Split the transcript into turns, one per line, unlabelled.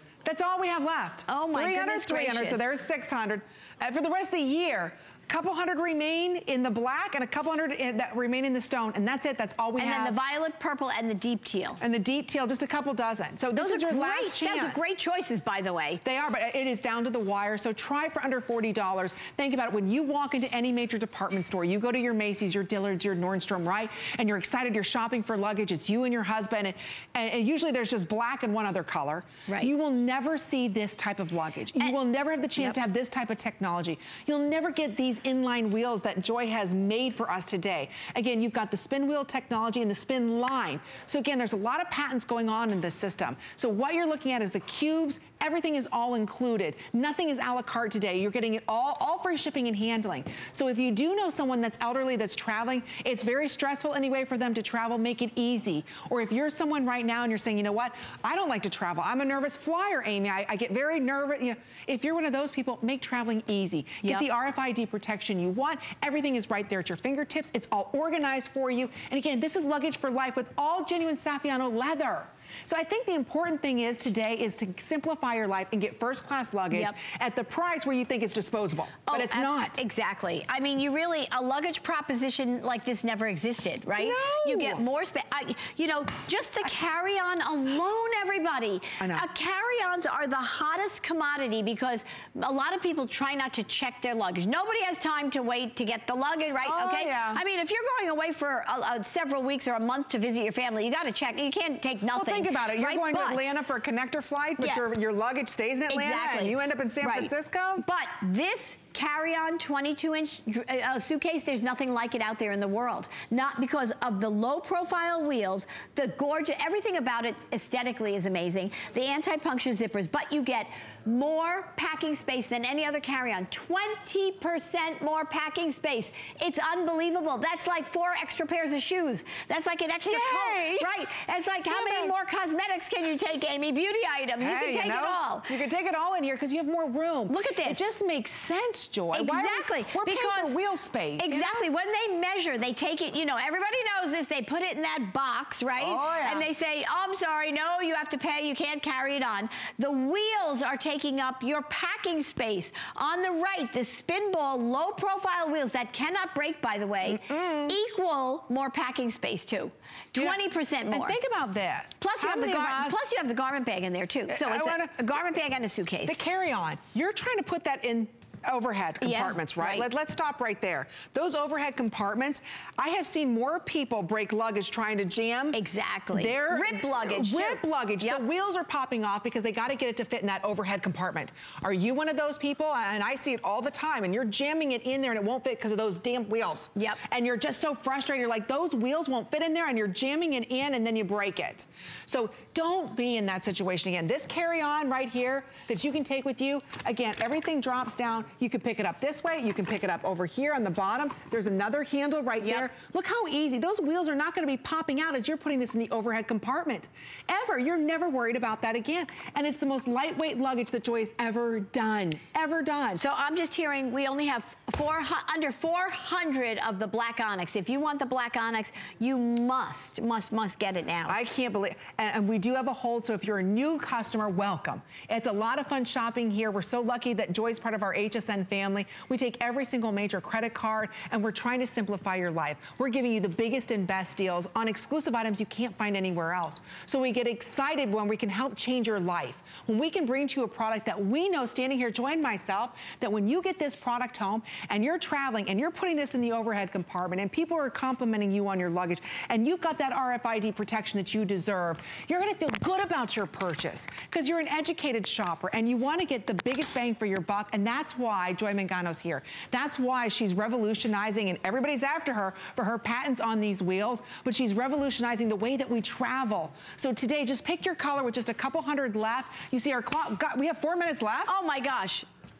That's all we have left.
Oh my
300,
goodness
300,
gracious.
so there's 600. And uh, for the rest of the year, couple hundred remain in the black and a couple hundred in, that remain in the stone, and that's it. That's all we
and
have.
And then the violet, purple, and the deep teal.
And the deep teal, just a couple dozen. So
Those
this is your
great.
last chance.
Those are great choices, by the way.
They are, but it is down to the wire. So try for under $40. Think about it. When you walk into any major department store, you go to your Macy's, your Dillard's, your Nordstrom, right? And you're excited, you're shopping for luggage. It's you and your husband. And, and, and usually there's just black and one other color.
Right.
You will never see this type of luggage. You
And-
will never have the chance
Yep.
to have this type of technology. You'll never get these inline wheels that Joy has made for us today. Again, you've got the spin wheel technology and the spin line. So again, there's a lot of patents going on in this system. So what you're looking at is the cubes, everything is all included. Nothing is a la carte today. You're getting it all, all free shipping and handling. So if you do know someone that's elderly that's traveling, it's very stressful anyway for them to travel, make it easy. Or if you're someone right now and you're saying, you know what, I don't like to travel. I'm a nervous flyer, Amy. I, I get very nervous. You know, if you're one of those people, make traveling easy. Get the RFID protection you want. Everything is right there at your fingertips. It's all organized for you. And again, this is luggage for life with all genuine Saffiano leather. So I think the important thing is today is to simplify your life and get first class luggage
Yep.
at the price where you think it's disposable. but
Oh,
it's not.
Exactly. I mean, you really, a luggage proposition like this never existed, right?
No.
You get more space. You know, just the carry-on alone, everybody.
I know.
Uh, carry-ons are the hottest commodity because a lot of people try not to check their luggage. Nobody has time to wait to get the luggage, right?
Oh,
okay.
yeah.
I mean, if you're going away for uh, several weeks or a month to visit your family, you got to check. You can't take
Well,
nothing.
Think about it. You're
right?
going
But-
to Atlanta for a connector flight, but
Yeah.
your, your luggage stays in Atlanta
exactly.
and you end up in San
right.
Francisco.
But this carry-on 22-inch uh, suitcase, there's nothing like it out there in the world. Not because of the low-profile wheels, the gorgeous, everything about it aesthetically is amazing. The anti-puncture zippers, but you get more packing space than any other carry-on. 20% more packing space. It's unbelievable. That's like four extra pairs of shoes. That's like an extra
Yay!
coat. Right. It's like how many more cosmetics can you take, Amy? Beauty items.
Hey,
you can take
you know,
it all.
You can take it all in here because you have more room.
Look at this.
It just makes sense, Joy.
Exactly.
Are we, we're
because
paying wheel space.
Exactly.
You know?
When they measure, they take it, you know, everybody knows this. They put it in that box, right?
Oh, yeah.
And they say, oh, I'm sorry, no, you have to pay. You can't carry it on. The wheels are taking up your packing space. On the right, the spinball low profile wheels that cannot break, by the way, mm -mm. equal more packing space too. 20% more.
And think about this.
Plus you, have the garment, plus you have the garment bag in there too. So I it's wanna, a, a garment bag and a suitcase.
The carry-on. You're trying to put that in overhead compartments,
yeah,
right?
right.
Let, us stop right there. Those overhead compartments, I have seen more people break luggage trying to jam.
Exactly.
Their
rip luggage.
Rip
too.
luggage.
Yep.
The wheels are popping off because they got to get it to fit in that overhead compartment. Are you one of those people? And I see it all the time. And you're jamming it in there and it won't fit because of those damn wheels.
Yep.
And you're just so frustrated. You're like, those wheels won't fit in there and you're jamming it in and then you break it. So don't be in that situation again. This carry-on right here that you can take with you, again, everything drops down. You can pick it up this way. You can pick it up over here on the bottom. There's another handle right yep. there. Look how easy. Those wheels are not gonna be popping out as you're putting this in the overhead compartment. Ever. You're never worried about that again. And it's the most lightweight luggage that Joy's ever done. Ever done.
So I'm just hearing we only have four, under 400 of the black onyx. If you want the black onyx, you must, must, must get it now.
I can't believe, and, and we do have a hold, so if you're a new customer, welcome. It's a lot of fun shopping here. We're so lucky that Joy's part of our HSN family. We take every single major credit card, and we're trying to simplify your life. We're giving you the biggest and best deals on exclusive items you can't find anywhere else. So we get excited when we can help change your life. When we can bring to you a product that we know, standing here, join myself, that when you get this product home and you're traveling and you're putting this in the overhead compartment and people are complimenting you on your luggage and you've got that RFID protection that you deserve, you're gonna feel good about your purchase because you're an educated shopper and you wanna get the biggest bang for your buck and that's why Joy Mangano's here. That's why she's revolutionizing and everybody's after her for her patents on these wheels, but she's revolutionizing the way that we travel. So today, just pick your color with just a couple hundred left. You see our clock, God, we have four minutes left.
Oh my gosh.